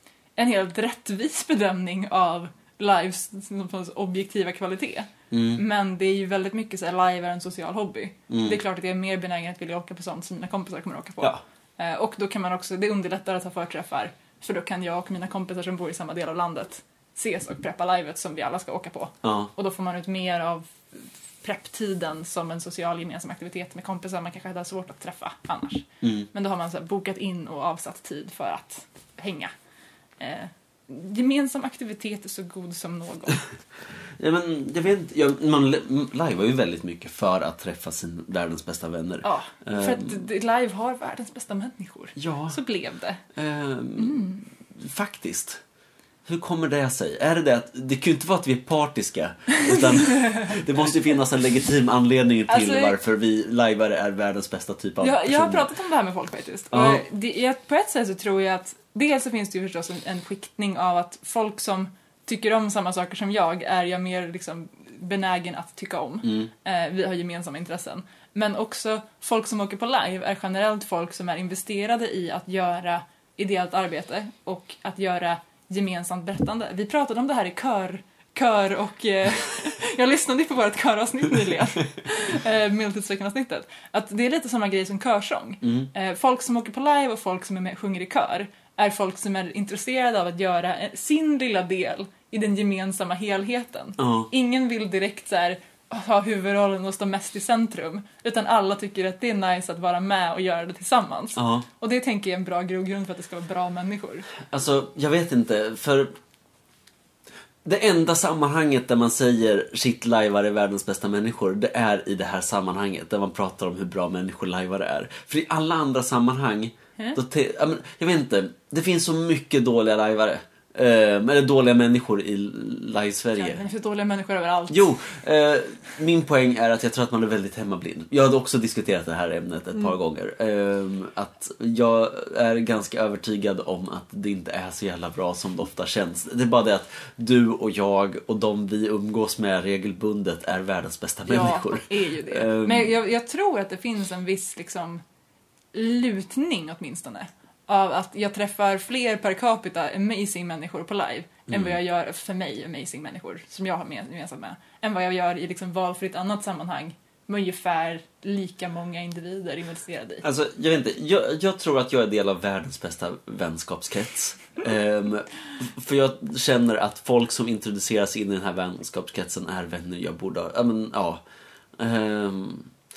en helt rättvis bedömning av lives någon sorts objektiva kvalitet. Mm. Men det är ju väldigt mycket så här, live är en social hobby. Mm. Det är klart att jag är mer benägen att vilja åka på sånt som mina kompisar kommer att åka på. Ja. Eh, och då kan man också, det underlättar att ha förträffar. För då kan jag och mina kompisar som bor i samma del av landet ses och preppa livet som vi alla ska åka på. Ja. Och då får man ut mer av prepptiden som en social gemensam aktivitet med kompisar man kanske hade svårt att träffa annars. Mm. Men då har man så här bokat in och avsatt tid för att hänga. Eh, gemensam aktivitet är så god som någon. Ja, men, jag vet inte, jag, man li- lajvar ju väldigt mycket för att träffa sin, världens bästa vänner. Ja, för att Ehm. det- live har världens bästa människor. Ja, Så Mm. blev det. ehm, faktiskt. Hur kommer det sig? Är det det att, det kan ju inte vara att vi är partiska. Utan det måste ju finnas en legitim anledning till Alltså- varför vi lajvare är världens bästa typ av Jag, jag har personer. pratat om det här med folk faktiskt. Ja. Och det, jag, på ett sätt så tror jag att dels så finns det ju förstås en, en skiktning av att folk som tycker om samma saker som jag är jag mer liksom benägen att tycka om. Mm. Eh, vi har gemensamma intressen. Men också folk som åker på live är generellt folk som är investerade i att göra ideellt arbete och att göra gemensamt berättande. Vi pratade om det här i kör, kör och eh, jag lyssnade ju på vårt köravsnitt nyligen, eh, medeltidsveckan-avsnittet. Att det är lite samma grej som körsång. Mm. Eh, folk som åker på live och folk som är med, sjunger i kör är folk som är intresserade av att göra eh, sin lilla del i den gemensamma helheten. Ja. Ingen vill direkt så här, "Ah, ha huvudrollen och stå mest i centrum, utan alla tycker att det är nice att vara med och göra det tillsammans. ja. Och det tänker jag är en bra grogrund för att det ska vara bra människor. Alltså, jag vet inte, för det enda sammanhanget där man säger shit lajvar är världens bästa människor, det är i det här sammanhanget där man pratar om hur bra människor lajvare är. För i alla andra sammanhang, då te- ja, men, jag vet inte, det finns så mycket dåliga lajvare. Ehm, eller dåliga människor i Ja, live-Sverige. det finns ju dåliga människor överallt. Jo, eh, min poäng är att jag tror att man är väldigt hemmablind. Jag hade också diskuterat det här ämnet ett par gånger. Ehm, att jag är ganska övertygad om att det inte är så jävla bra som det ofta känns. Det är bara det att du och jag och de vi umgås med regelbundet är världens bästa Ja, människor. är ju det. Ehm. Men jag, jag tror att det finns en viss liksom lutning åtminstone av att jag träffar fler per capita amazing människor på live Mm. än vad jag gör, för mig, amazing människor som jag har med- gemensamt med, än vad jag gör i liksom valfritt annat sammanhang med ungefär lika många individer investerade i. Alltså, jag vet inte. Jag, jag tror att jag är del av världens bästa vänskapskrets. Ehm, för jag känner att folk som introduceras in i den här vänskapskretsen är vänner jag borde ha. Ja, men, ja. Ehm,